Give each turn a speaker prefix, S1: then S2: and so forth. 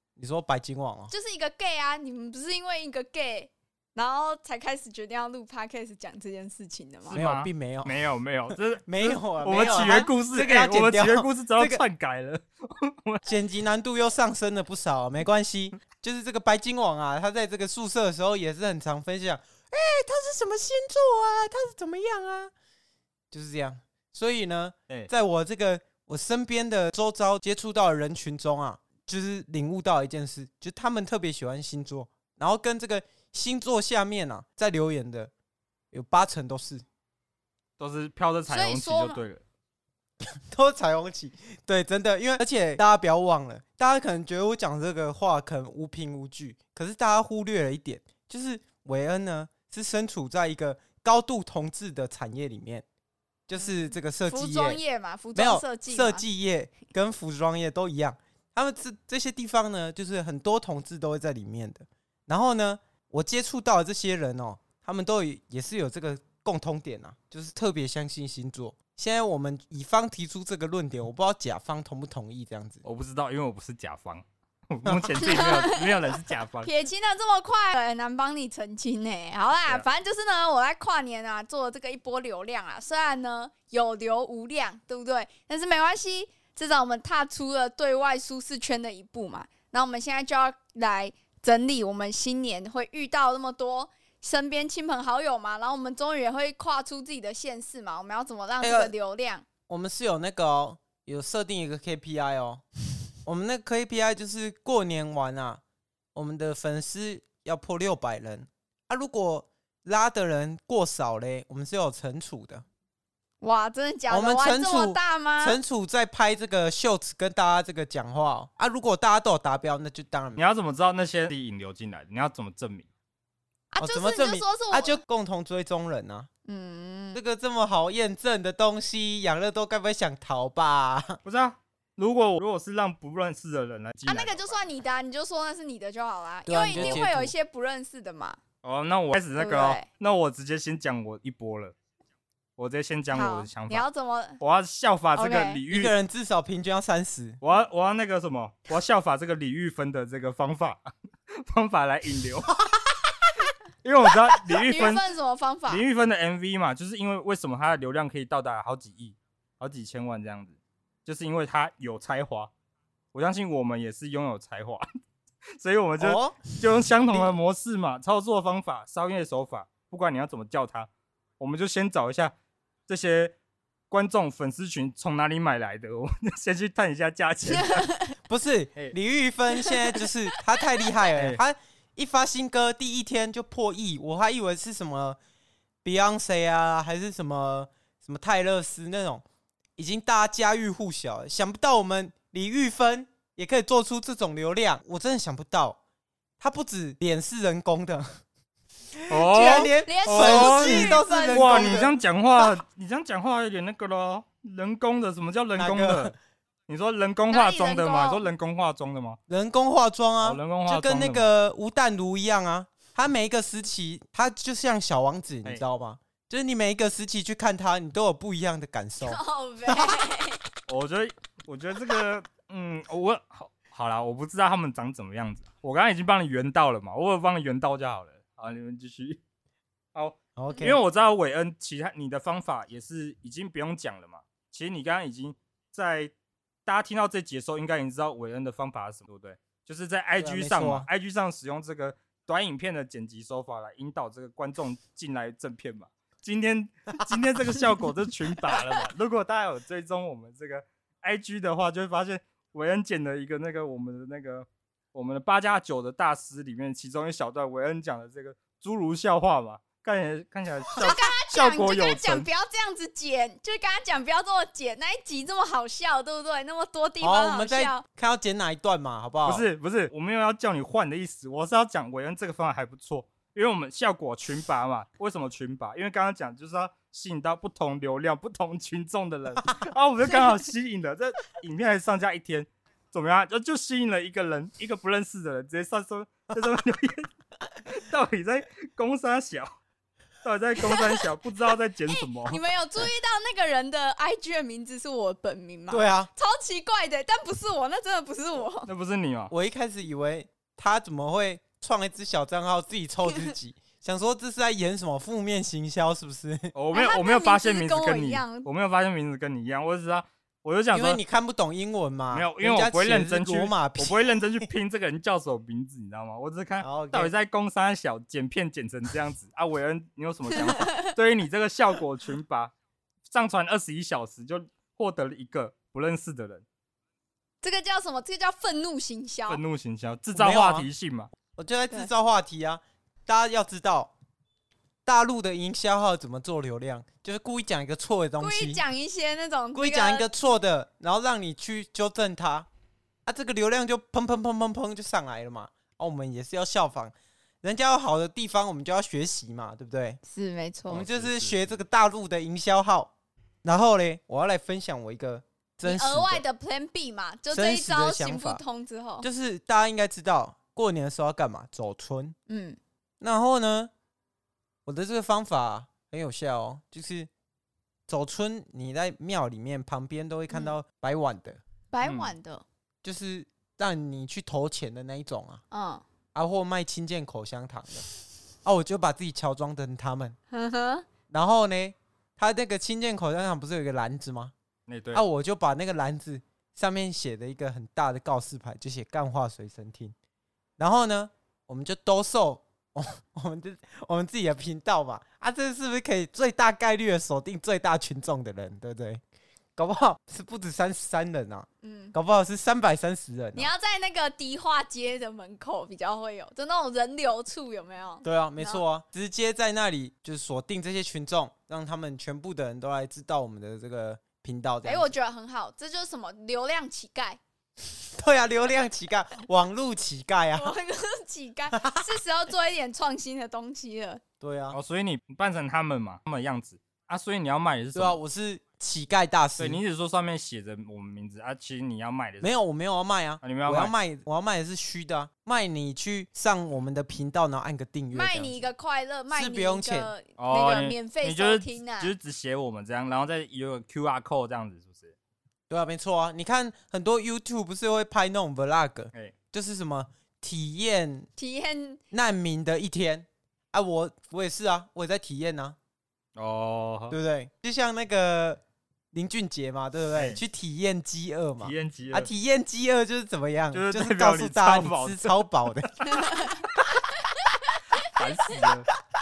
S1: 你说白金王啊？
S2: 就是一个 gay 啊，你们不是因为一个 gay，然后才开始决定要录 podcast 讲这件事情的吗
S3: 是？
S1: 没有，
S3: 吗
S1: 并没有，
S3: 没有没有，这 是
S1: 没有啊。
S3: 我们
S1: 没有啊
S3: 起源故事，
S1: 这个要
S3: 哎我
S1: 剪
S3: 们起
S1: 掉，
S3: 源故事早
S1: 这个
S3: 就篡改了。
S1: 剪辑难度又上升了不少啊、没关系，就是这个白金王啊，他在这个宿舍的时候也是很常分享，哎、他是什么星座啊？他是怎么样啊？就是这样。所以呢，
S3: 哎，
S1: 在我这个我身边的周遭接触到的人群中啊，就是领悟到一件事，就是他们特别喜欢星座，然后跟这个星座下面啊在留言的有八成都是
S3: 都是飘着彩虹旗
S2: 所以说
S3: 就
S2: 嘛
S3: 对了。
S1: 都是彩虹旗，对，真的，因为而且大家不要忘了，大家可能觉得我讲这个话可能无凭无据，可是大家忽略了一点，就是韦恩呢是身处在一个高度同质的产业里面，就是这个设
S2: 嗯服
S1: 计
S2: 装
S1: 业、
S2: 业嘛，服
S1: 没有
S2: 装设计嘛，
S1: 设计业跟服装业都一样，他们这这些地方呢，就是很多同志都会在里面的。然后呢，我接触到的这些人哦，他们都有也是有这个共通点啊，就是特别相信星座。现在我们乙方提出这个论点，我不知道甲方同不同意这样子。
S3: 我不知道，因为我不是甲方， 我目前自己没 有没有人是甲方。
S2: 撇清的这么快，很难帮你澄清呢、欸好啦，
S3: 对啊
S2: 反正就是呢，我在跨年啊做了这个一波流量啊，虽然呢有流无量，对不对？但是没关系，至少我们踏出了对外舒适圈的一步嘛。那我们现在就要来整理我们新年会遇到那么多身边亲朋好友嘛，然后我们终于也会跨出自己的县市嘛，我们要怎么让这
S1: 哎
S2: 个
S1: 呀
S2: 流量？
S1: 我们是有那个、哦、有设定一个 KPI 哦， 我们那个 KPI 就是过年完啊，我们的粉丝要破六百人啊，如果拉的人过少嘞，我们是有惩处的，
S2: 哇，真的假的？
S1: 我们
S2: 哇
S1: 存
S2: 这么
S1: 储
S2: 大吗？
S1: 惩处在拍这个 shorts 跟大家这个讲话、哦、啊，如果大家都有达标，那就当然
S3: 你
S1: 没有
S3: 要怎么知道那些引流进来？你要怎么证明？
S2: 啊，
S1: 哦
S2: 就是
S1: 怎么
S2: 你
S1: 证
S2: 就
S1: 明
S2: 说是我，
S1: 啊，就共同追踪人啊，
S2: 嗯，
S1: 这个这么好验证的东西，养乐多该不会想逃吧？
S3: 不是啊，如果如果是让不认识的人来进
S2: 啊
S3: 来，，
S2: 那个就算你的、啊，你就说那是你的就好啦，
S1: 对
S2: 因
S1: 啊
S2: 为
S1: 你
S2: 一
S1: 就
S2: 定
S1: 截
S2: 会有
S1: 图
S2: 一些不认识的嘛。
S3: 哦，那我开始那个、
S2: 对
S3: 哦
S2: 不对，
S3: 那我直接先讲我一波了，我直接先讲我
S2: 好
S3: 的想，
S2: 你
S3: 法，
S2: 要 怎么？
S3: 我要效法这个
S2: OK
S3: 李
S1: 一
S3: 玉
S1: 个，人至少平均要三十，
S3: 我要我要那个什么，我要效法这个李玉芬的这个方法 方法来引流， 因为我知道李
S2: 你
S3: 玉
S2: 分
S3: 芬
S2: 什么方法
S3: 李？玉芬的 MV 嘛，就是因为为什么她的流量可以到达好几亿、好几千万这样子，就是因为她有才华。我相信我们也是拥有才华， 所以我们就、
S1: 哦，
S3: 就用相同的模式嘛，操作方法、商业手法，不管你要怎么叫它，我们就先找一下这些观众粉丝群从哪里买来的，我们先去探一下价钱。
S1: 不是
S3: 哎
S1: 李玉芬，现在就是她太厉害了，
S3: 哎
S1: 她一发新歌第一天就破亿，我还以为是什么 Beyonce 啊，还是什么什么泰勒斯那种，已经大家家喻户晓了。想不到我们李玉芬也可以做出这种流量，我真的想不到。她不止脸是人工的，
S3: 哦
S1: 居然连
S2: 连
S1: 粉
S3: 数
S1: 丝
S3: 据
S1: 都是人工的。
S3: 哇，你这样讲话，你这样讲话有点那个咯，人工的，什么叫人工
S1: 哪
S3: 的
S1: 个？
S3: 你说人工化妆的吗？
S2: 哪里人工
S3: 你说人工化妆的吗？
S1: 人工化妆啊，
S3: 哦人工化
S1: 就
S3: 妆的
S1: 跟
S3: 嘛
S1: 那个吴淡如一样啊，他每一个时期，他就像小王子，你
S3: 哎
S1: 知道吗？就是你每一个时期去看他，你都有不一样的感 受。
S2: 靠背
S3: 我觉得，我觉得这个，嗯，我好好啦，我不知道他们长怎么样子。我刚刚已经帮你圆到了嘛，我有帮你圆到就好了。好，你们继续。好，因
S1: OK，
S3: 为我知道韦恩，其他你的方法也是已经不用讲了嘛。其实你刚刚已经在大家听到这集的时候，应该已经知道韦恩的方法是什么，对不对？就是在
S1: 啊
S3: IG
S1: 没
S3: 上
S1: 错
S3: 嘛、
S1: 啊
S3: i g 上使用这个短影片的剪辑手法来引导这个观众进来正片嘛。今天今天这个效果就群打了嘛。如果大家有追踪我们这个 IG 的话，就会发现韦恩剪了一个那个我们的那个我们的八加九的大师里面，其中一小段韦恩讲的这个侏儒笑话嘛，看起来看起来效
S2: 讲
S3: 效
S2: 你
S3: 果
S2: 就跟
S3: 有
S2: 他讲
S3: 成
S2: 不。要这样子剪，就跟他讲不要这么剪，那一集这么好笑，对不对？那么多地
S1: 好，
S2: 方
S1: 我
S2: 好
S1: 们再
S2: 笑，
S1: 看要剪哪一段嘛，好不好？
S3: 不，是不是，我没有要叫你换的意思，我是要讲韦恩这个方法还不错，因为我们效果群拔嘛。为什么群拔？因为刚刚讲就是要吸引到不同流量、不同群众的人，然后我们就刚好吸引了。这影片还上架一天，怎么样？就就吸引了一个人，一个不认识的人，直接上说在上面留言，到底在攻杀小，到底在攻杀小，不知道在剪什么。
S2: 哎你们有注意到那个人的 IG 的名字是我本名吗？，
S1: 对啊，
S2: 超奇怪的，但不是我，那真的不是我。
S3: 那不是你吗？哦
S1: 我一开始以为他怎么会创一只小账号自己抽自 己，想说这是在演什么负面行销，是不是？
S3: 哦我没有
S2: 哎他，
S3: 我
S2: 的
S3: 没有
S2: 名
S3: 发
S2: 字
S3: 现
S2: 是
S3: 名字
S2: 跟我
S3: 跟
S2: 一
S3: 你
S2: 样，
S3: 我没有发现名字跟你一样，我只知道，我就想
S1: 因
S3: 说
S1: 为，你看不懂英文嘛。
S3: 没有，因为
S1: 啊人家
S3: 我不会
S1: 写的
S3: 认真
S1: 是
S3: 去，
S1: 罗马
S3: 我
S1: 拼
S3: 不会认真去拼这个人叫什么名字，你知道吗？我只是看
S1: 好，OK
S3: 到底在攻山小剪片剪成这样子啊，韦恩，你有什么 想法？对于你这个效果群吧，上传二十一小时就获得了一个不认识的人，
S2: 这个叫什么？这个叫愤怒行销。
S3: 愤怒行销，制造
S1: 没有啊
S3: 话题性嘛。
S1: 我就在制造话题啊！大家要知道，大陆的营销号怎么做流量，就是故意讲一个错的东
S2: 故
S1: 西，
S2: 意讲一些那种
S1: 故意讲一个错的，然后让你去纠正它，啊，这个流量就砰砰砰砰砰就上来了嘛。啊，我们也是要效仿人家有好的地方，我们就要学习嘛，对不对？
S2: 是没错
S1: 我们
S3: 是
S1: 就是
S3: 哦是
S1: 学这个大陆的营销号。然后嘞，我要来分享我一个真
S2: 你
S1: 实的
S2: 额外的 Plan B 嘛，就这
S1: 真
S2: 一
S1: 实的
S2: 招
S1: 想
S2: 行不
S1: 法
S2: 通之后，
S1: 就是大家应该知道，过年的时候要干嘛？走春。
S2: 嗯，
S1: 然后呢，我的这个方法很有效哦，就是走村，你在庙里面旁边都会看
S2: 嗯
S1: 到摆碗的，
S2: 白
S3: 嗯
S2: 碗的，
S1: 就是让你去投钱的那一种啊，
S2: 嗯，
S1: 啊或卖清健口香糖的，啊我就把自己乔装成他们，
S2: 呵呵，
S1: 然后呢，他那个清健口香糖不是有一个篮子吗？
S3: 那哎对
S1: 啊，我就把那个篮子上面写的一个很大的告示牌，就写“干话随身听”。然后呢，我们就兜售我我们的我们自己的频道嘛。啊，这是不是可以最大概率的锁定最大群众的人，对不对？搞不好是不止三十三人啊，
S2: 嗯，
S1: 搞不好是三百三十人、
S2: 你
S1: 啊。
S2: 要在那个迪化街的门口比较会有，就那种人流处有没有？
S1: 对啊，没错啊，直接在那里就是锁定这些群众，让他们全部的人都来知道我们的这个频道这
S2: 哎、
S1: 样子。
S2: 我觉得很好，这就是什么流量 乞丐，
S1: 对啊，流量乞丐，网络乞丐啊，
S2: 我就是乞丐，是时候做一点创新的东西 了。
S1: 对啊，
S3: 哦，所以你扮成他们嘛，他们的样子啊，所以你要卖的是什
S1: 对啊，
S3: 么？
S1: 我是乞丐大师。
S3: 对，你只说上面写着我们名字啊，其实你要卖的是
S1: 没有，我没有要卖啊，
S3: 啊你们要
S1: 我要
S3: 卖
S1: 卖，我要卖的是虚的、啊，卖你去上我们的频道，然后按个订阅，
S2: 卖你一，个快乐，卖你
S1: 不用
S2: 一
S1: 钱
S2: 个
S3: 哦
S2: 那个
S3: 你
S2: 免费
S3: 你就是
S2: 收听啊！
S3: 就是只写我们这样，然后再有个 QR code 这样子，是不是？
S1: 对啊，没错啊，你看很多 YouTube 不是会拍那种 vlog，
S3: 哎、
S1: 就是什么体验
S2: 体验
S1: 难民的一天啊，我我也是啊，我也在体验啊，
S3: 哦，
S1: 对不对？就像那个林俊杰嘛，对不对？
S3: 哎
S1: 去体验饥饿嘛
S3: 体，验级
S1: 啊，体验饥饿就是怎么样？
S3: 就是
S1: 就
S3: 代
S1: 是
S3: 表
S1: 告诉
S3: 你
S1: 大
S3: 超
S1: 家
S3: 饱
S1: 你
S3: 的
S1: 吃超饱的，
S3: 烦死了。